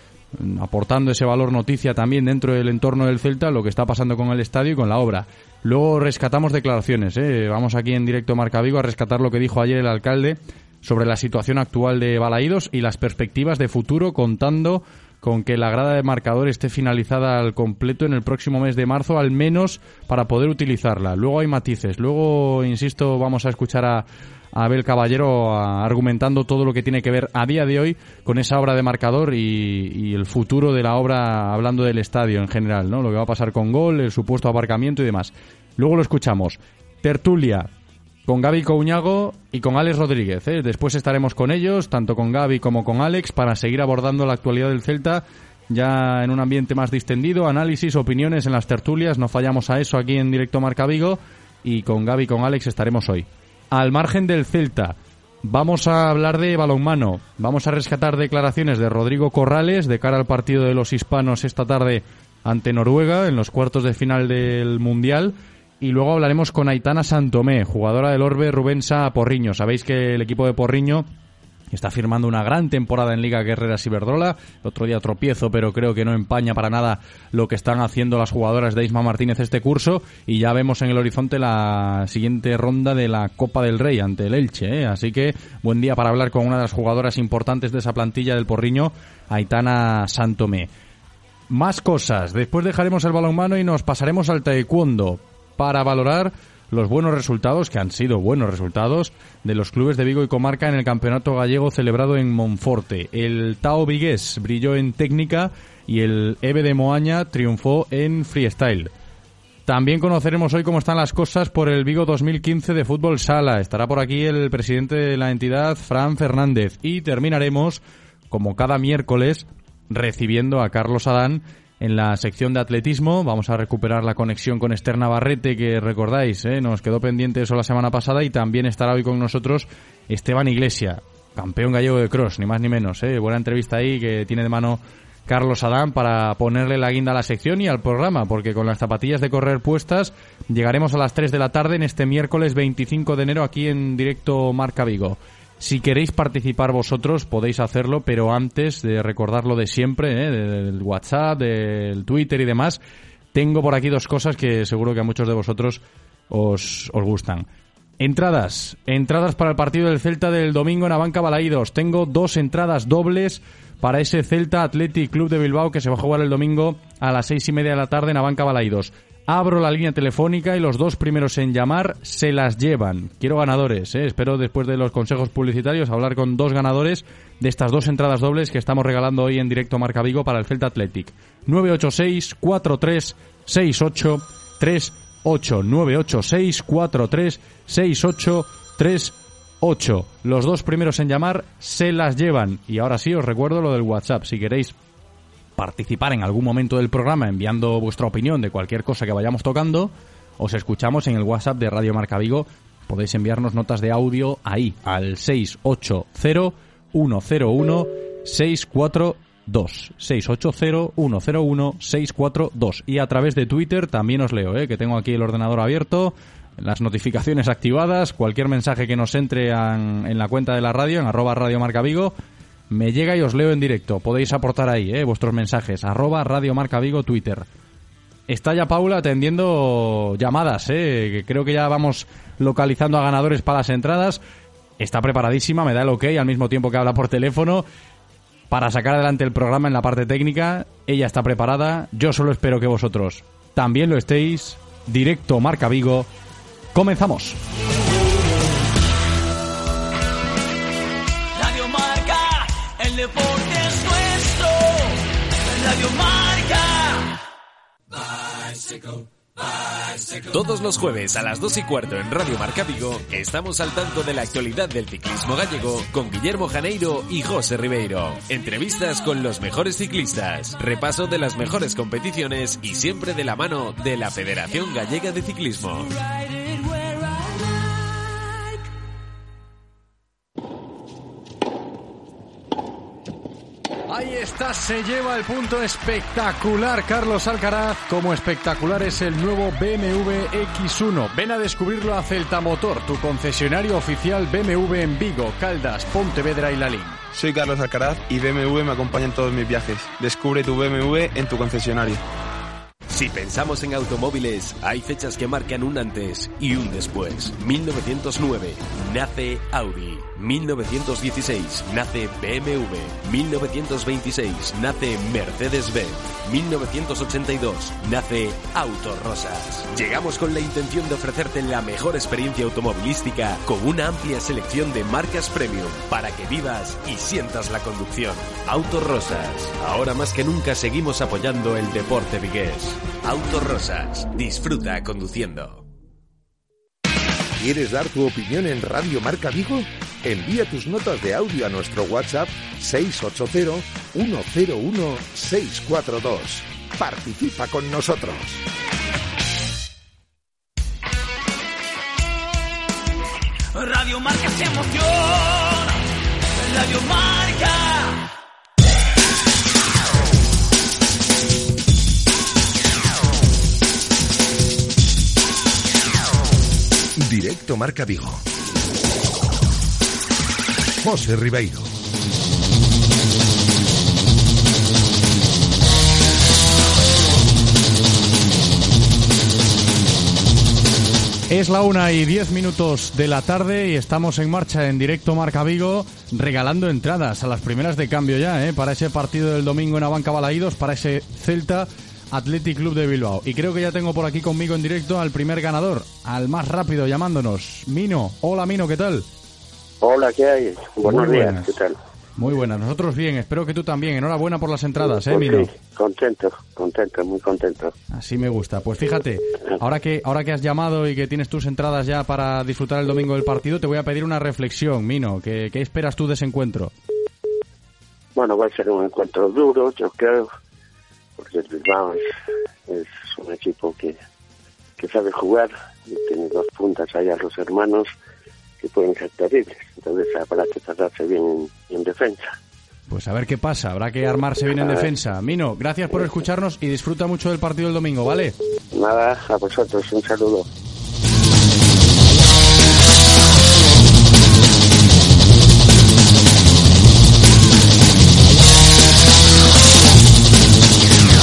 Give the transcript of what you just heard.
aportando ese valor noticia también dentro del entorno del Celta, lo que está pasando con el estadio y con la obra. Luego rescatamos declaraciones, ¿eh? vamos aquí en directo Marca Vigo a rescatar lo que dijo ayer el alcalde sobre la situación actual de Balaídos y las perspectivas de futuro contando con que la grada de marcador esté finalizada al completo en el próximo mes de marzo, al menos para poder utilizarla. Luego hay matices. Luego, insisto, vamos a escuchar a, Abel Caballero argumentando todo lo que tiene que ver a día de hoy con esa obra de marcador y, el futuro de la obra, hablando del estadio en general, ¿no? Lo que va a pasar con gol, el supuesto aparcamiento y demás. Luego lo escuchamos. Tertulia con Gaby Couñago y con Alex Rodríguez. ¿eh? Después estaremos con ellos, tanto con Gaby como con Alex, para seguir abordando la actualidad del Celta ya en un ambiente más distendido, análisis, opiniones en las tertulias, no fallamos a eso aquí en directo Marca Vigo y con Gaby y con Alex estaremos hoy. Al margen del Celta, Vamos a hablar de balonmano. Vamos a rescatar declaraciones de Rodrigo Corrales de cara al partido de los hispanos esta tarde ante Noruega en los cuartos de final del Mundial. Y luego hablaremos con Aitana Santomé, jugadora del Orbe Rubensa Porriño. Sabéis que el equipo de Porriño está firmando una gran temporada en Liga Guerreras Iberdrola. El otro día tropiezo, pero creo que no empaña para nada lo que están haciendo las jugadoras de Isma Martínez este curso. Y ya vemos en el horizonte la siguiente ronda de la Copa del Rey ante el Elche. ¿eh? Así que buen día para hablar con una de las jugadoras importantes de esa plantilla del Porriño, Aitana Santomé. Más cosas. Después dejaremos el balonmano y nos pasaremos al taekwondo para valorar los buenos resultados, que han sido buenos resultados, de los clubes de Vigo y Comarca en el campeonato gallego celebrado en Monforte. El Tao Vigués brilló en técnica y el Eve de Moaña triunfó en freestyle. También conoceremos hoy cómo están las cosas por el Vigo 2015 de fútbol sala. Estará por aquí el presidente de la entidad, Fran Fernández. Y terminaremos, como cada miércoles, recibiendo a Carlos Adán en la sección de atletismo. Vamos a recuperar la conexión con Esther Navarrete, que recordáis, ¿eh? nos quedó pendiente eso la semana pasada. Y también estará hoy con nosotros Esteban Iglesia, campeón gallego de cross, ni más ni menos. ¿eh? Buena entrevista ahí que tiene de mano Carlos Adán para ponerle la guinda a la sección y al programa, porque con las zapatillas de correr puestas llegaremos a las 3 de la tarde en este miércoles 25 de enero aquí en directo Marca Vigo. Si queréis participar vosotros, podéis hacerlo, pero antes de recordarlo de siempre, ¿eh? del WhatsApp, del Twitter y demás, tengo por aquí dos cosas que seguro que a muchos de vosotros os, os gustan. Entradas, entradas para el partido del Celta del domingo en Abanca Balaídos. Tengo dos entradas dobles para ese Celta Athletic Club de Bilbao que se va a jugar el domingo a las seis y media de la tarde en Abanca Balaídos. Abro la línea telefónica y los dos primeros en llamar se las llevan. Quiero ganadores, ¿eh? espero después de los consejos publicitarios hablar con dos ganadores de estas dos entradas dobles que estamos regalando hoy en directo Marca Vigo para el Celta Athletic. 986 43 68 38 986 43 68 38 Los dos primeros en llamar se las llevan. Y ahora sí os recuerdo lo del WhatsApp. Si queréis participar en algún momento del programa enviando vuestra opinión de cualquier cosa que vayamos tocando, os escuchamos en el WhatsApp de Radio Marca Vigo. Podéis enviarnos notas de audio ahí, al 680-101-642. 680-101-642. Y a través de Twitter también os leo, ¿eh? que tengo aquí el ordenador abierto, las notificaciones activadas, cualquier mensaje que nos entre en, en la cuenta de la radio, en arroba Radio Marca Vigo, me llega y os leo en directo. Podéis aportar ahí eh, vuestros mensajes. Arroba Radio Marca Vigo Twitter. Está ya Paula atendiendo llamadas, eh, creo que ya vamos localizando a ganadores para las entradas. Está preparadísima, me da el ok al mismo tiempo que habla por teléfono para sacar adelante el programa en la parte técnica. Ella está preparada, yo solo espero que vosotros también lo estéis. Directo Marca Vigo. Comenzamos. Todos los jueves a las 2 y cuarto en Radio Marca Vigo estamos al tanto de la actualidad del ciclismo gallego con Guillermo Janeiro y José Ribeiro. Entrevistas con los mejores ciclistas, repaso de las mejores competiciones y siempre de la mano de la Federación Gallega de Ciclismo. Ahí está, se lleva el punto espectacular Carlos Alcaraz. Como espectacular es el nuevo BMW X1. Ven a descubrirlo a Celta Motor, tu concesionario oficial BMW en Vigo, Caldas, Pontevedra y Lalín. Soy Carlos Alcaraz y BMW me acompaña en todos mis viajes. Descubre tu BMW en tu concesionario. Si pensamos en automóviles, hay fechas que marcan un antes y un después. 1909 nace Audi. 1916 nace BMW. 1926 nace Mercedes-Benz. 1982 nace Autorosas. Llegamos con la intención de ofrecerte la mejor experiencia automovilística con una amplia selección de marcas premium para que vivas y sientas la conducción. Autorosas. Ahora más que nunca seguimos apoyando el deporte vigués. Autorosas. Disfruta conduciendo. ¿Quieres dar tu opinión en Radio Marca Vigo? Envía tus notas de audio a nuestro WhatsApp 680-101-642. Participa con nosotros. Radio Marca se emoción. Radio Marca. Directo Marca Vigo. José Ribeiro. Es la una y diez minutos de la tarde y estamos en marcha en directo Marca Vigo regalando entradas a las primeras de cambio ya, ¿eh? para ese partido del domingo en Abanca Balaídos, para ese Celta Athletic Club de Bilbao. Y creo que ya tengo por aquí conmigo en directo al primer ganador, al más rápido llamándonos, Mino. Hola Mino, ¿qué tal? Hola, ¿qué hay? Buenos Muy días. ¿qué tal? Muy buenas, nosotros bien, espero que tú también. Enhorabuena por las entradas, ¿eh, Mino? sí, contento, contento, muy contento. Así me gusta. Pues fíjate, ahora que, ahora que has llamado y que tienes tus entradas ya para disfrutar el domingo del partido, te voy a pedir una reflexión, Mino. ¿Qué, qué esperas tú de ese encuentro? Bueno, va a ser un encuentro duro, yo creo, porque el Bilbao es, es un equipo que, que sabe jugar y tiene dos puntas ahí a los hermanos que pueden ser terribles. Entonces habrá que tratarse bien en, en defensa. Pues a ver qué pasa, habrá que armarse bien en defensa. Mino, gracias por escucharnos y disfruta mucho del partido del domingo, ¿vale? Nada, a vosotros un saludo.